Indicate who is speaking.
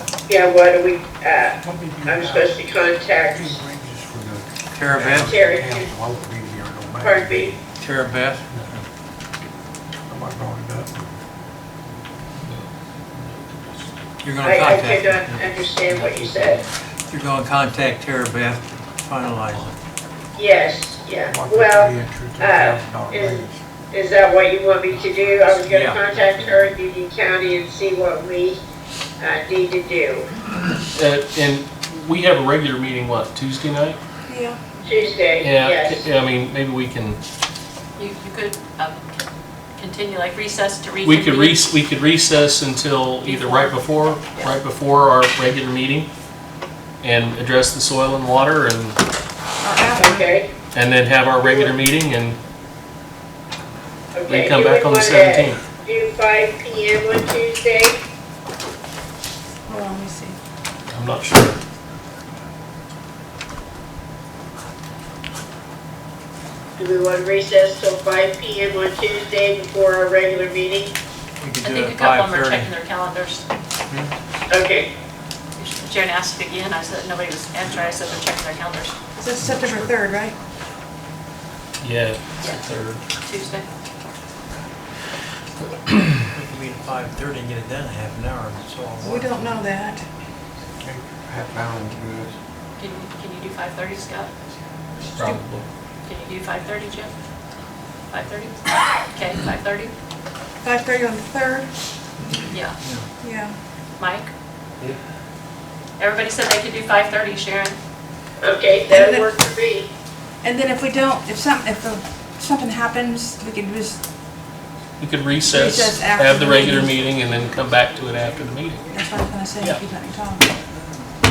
Speaker 1: Yeah, why do we, uh, I'm supposed to contact
Speaker 2: Tara Beth,
Speaker 1: Terry,
Speaker 3: Pardon
Speaker 1: pardon me?
Speaker 2: Tara Beth,
Speaker 3: Am I going up?
Speaker 2: you're gonna
Speaker 1: I, I
Speaker 2: contact,
Speaker 1: cannot understand what you said.
Speaker 2: you're gonna contact Tara Beth to finalize
Speaker 1: Yes, yeah,
Speaker 3: Like
Speaker 1: well,
Speaker 3: the entry, $2,000
Speaker 1: is-
Speaker 3: raise.
Speaker 1: is that what you want me to do? I was gonna
Speaker 2: Yeah.
Speaker 1: contact her in Union County and see what we, uh, need to do.
Speaker 4: Uh, And we have a regular meeting, what, Tuesday night?
Speaker 5: Yeah.
Speaker 1: Tuesday, yes.
Speaker 4: Yeah, I mean, maybe we can,
Speaker 5: You, you could, um, continue like recess to reconvene.
Speaker 4: we could re, we could recess until either right before, right before our regular meeting and address the soil and water and,
Speaker 1: Okay,
Speaker 4: and then have our regular meeting and
Speaker 1: okay.
Speaker 4: we come
Speaker 1: Do
Speaker 4: back on the
Speaker 1: wanna
Speaker 4: 17th.
Speaker 1: Do five P M on Tuesday?
Speaker 5: Hold on, let me see.
Speaker 4: I'm not sure.
Speaker 1: Do we want to recess till five P M on Tuesday before our regular meeting?
Speaker 2: it. We could
Speaker 5: I
Speaker 2: do
Speaker 5: think
Speaker 2: it
Speaker 5: a
Speaker 2: at
Speaker 5: couple of them
Speaker 2: 5:30.
Speaker 5: are checking their calendars.
Speaker 1: Okay,
Speaker 5: Sharon asked again, I said, nobody was answering, I said they're checking their calendars
Speaker 6: So it's September 3rd, right?
Speaker 4: Yeah, it's the third.
Speaker 5: Tuesday.
Speaker 2: We could meet at 5:30 and get it done in half an hour, and so on.
Speaker 6: We don't know that.
Speaker 3: Half hour
Speaker 1: uh,
Speaker 3: will do it.
Speaker 5: Can, you- can you do five thirty, Scott?
Speaker 4: probably.
Speaker 5: Can you do five thirty, Jim? Five thirty? Okay, five thirty?
Speaker 6: 5:30 on the 3rd?
Speaker 5: Yeah.
Speaker 6: Yeah.
Speaker 5: Mike? Everybody said they could do five thirty, Sharon.
Speaker 1: okay, that'll work for me.
Speaker 6: And then if we don't, if some, if uh, something happens, we can just,
Speaker 4: We could recess,
Speaker 6: Recess after
Speaker 4: have the
Speaker 6: the
Speaker 4: regular
Speaker 6: meeting.
Speaker 4: meeting and then come back to it after the meeting.
Speaker 6: that's what I was gonna say,
Speaker 4: Yeah.
Speaker 6: if you let me talk.